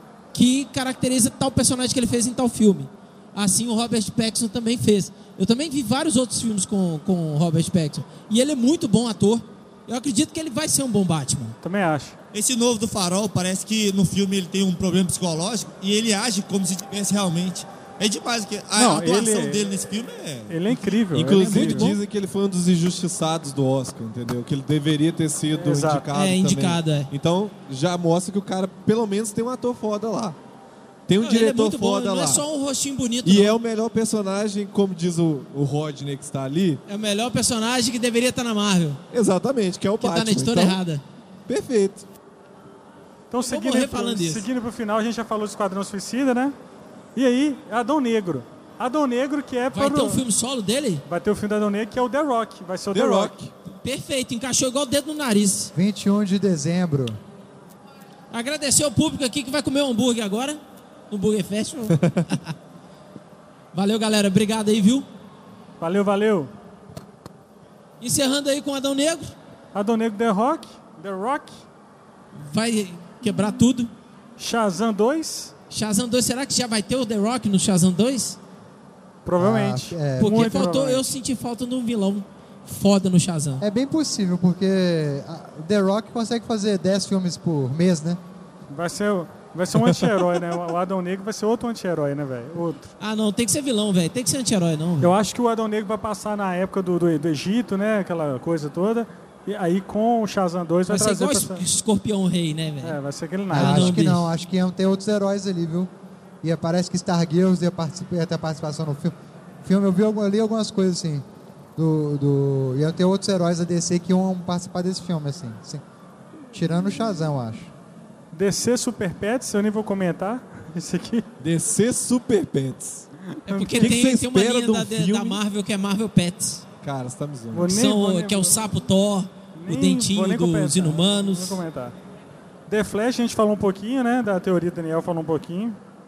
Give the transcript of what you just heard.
que caracteriza tal personagem que ele fez em tal filme. Assim o Robert Pattinson também fez. Eu também vi vários outros filmes com, com o Robert Pattinson. E ele é muito bom ator. Eu acredito que ele vai ser um bom Batman. Também acho. Esse novo do Farol parece que no filme ele tem um problema psicológico e ele age como se tivesse realmente. É demais que a Não, atuação ele- dele nesse filme é. Ele é né? incrível. ele é Inclusive incrível. dizem que ele foi um dos injustiçados do Oscar, entendeu? Que ele deveria ter sido Exato. indicado. É, também. indicado, é. Então já mostra que o cara pelo menos tem um ator foda lá. Tem um Não, ele é diretor muito bom, foda não lá. é só um rostinho bonito. E não. é o melhor personagem, como diz o, o Rodney que está ali. É o melhor personagem que deveria estar na Marvel. Exatamente, que é o Que Batman. tá na editora então, errada. Perfeito. Então, seguindo, morrer falando isso. seguindo pro final, a gente já falou de Esquadrão Suicida, né? E aí, Adão Negro. Adão Negro que é Vai pro- ter um filme solo dele? Vai ter o filme do Adão Negro que é o The Rock. Vai ser o The, The Rock. Perfeito, encaixou igual o dedo no nariz. 21 de dezembro. Agradecer ao público aqui que vai comer um hambúrguer agora, no Burger Festival. valeu, galera. Obrigado aí, viu? Valeu, valeu. Encerrando aí com o Adão Negro. Adão Negro The Rock. The Rock. Vai quebrar tudo. Shazam 2. Shazam 2, será que já vai ter o The Rock no Shazam 2? Provavelmente. Ah, é. Porque Muito faltou, provavelmente. eu senti falta de um vilão foda no Shazam. É bem possível, porque a- The Rock consegue fazer 10 filmes por mês, né? Vai ser, o- vai ser um anti-herói, né? O Adão Negro vai ser outro anti-herói, né, velho? Outro. Ah, não, tem que ser vilão, velho. Tem que ser anti-herói, não. velho. Eu acho que o Adão Negro vai passar na época do, do, do Egito, né? Aquela coisa toda. E aí com o Shazam 2 vai, Vai ser trazer igual pra... o Escorpião Rei, né, velho? É, vai ser aquele Ah, nada. Ah, não, acho que bicho. não, acho que iam ter outros heróis ali, viu? E parece que Stargirls ia, participar, ia ter participação no filme. Filme, eu vi algum- ali algumas coisas assim. Do, do, iam ter outros heróis da DC que iam participar desse filme, assim. assim. Tirando o Shazam, eu acho. DC Super Pets, eu nem vou comentar isso aqui. DC Super Pets. É porque O que que tem, você tem uma espera linha de um da, da filme? Marvel que é Marvel Pets. Cara, você tá me zoando. Vou Que, nem- são, vou nem- que é o Sapo Thor, nem- o né, vou Dentinho nem dos comentar, Inumanos. Vou comentar. The Flash, a gente falou um pouquinho, né? Da teoria do Daniel falou um pouquinho.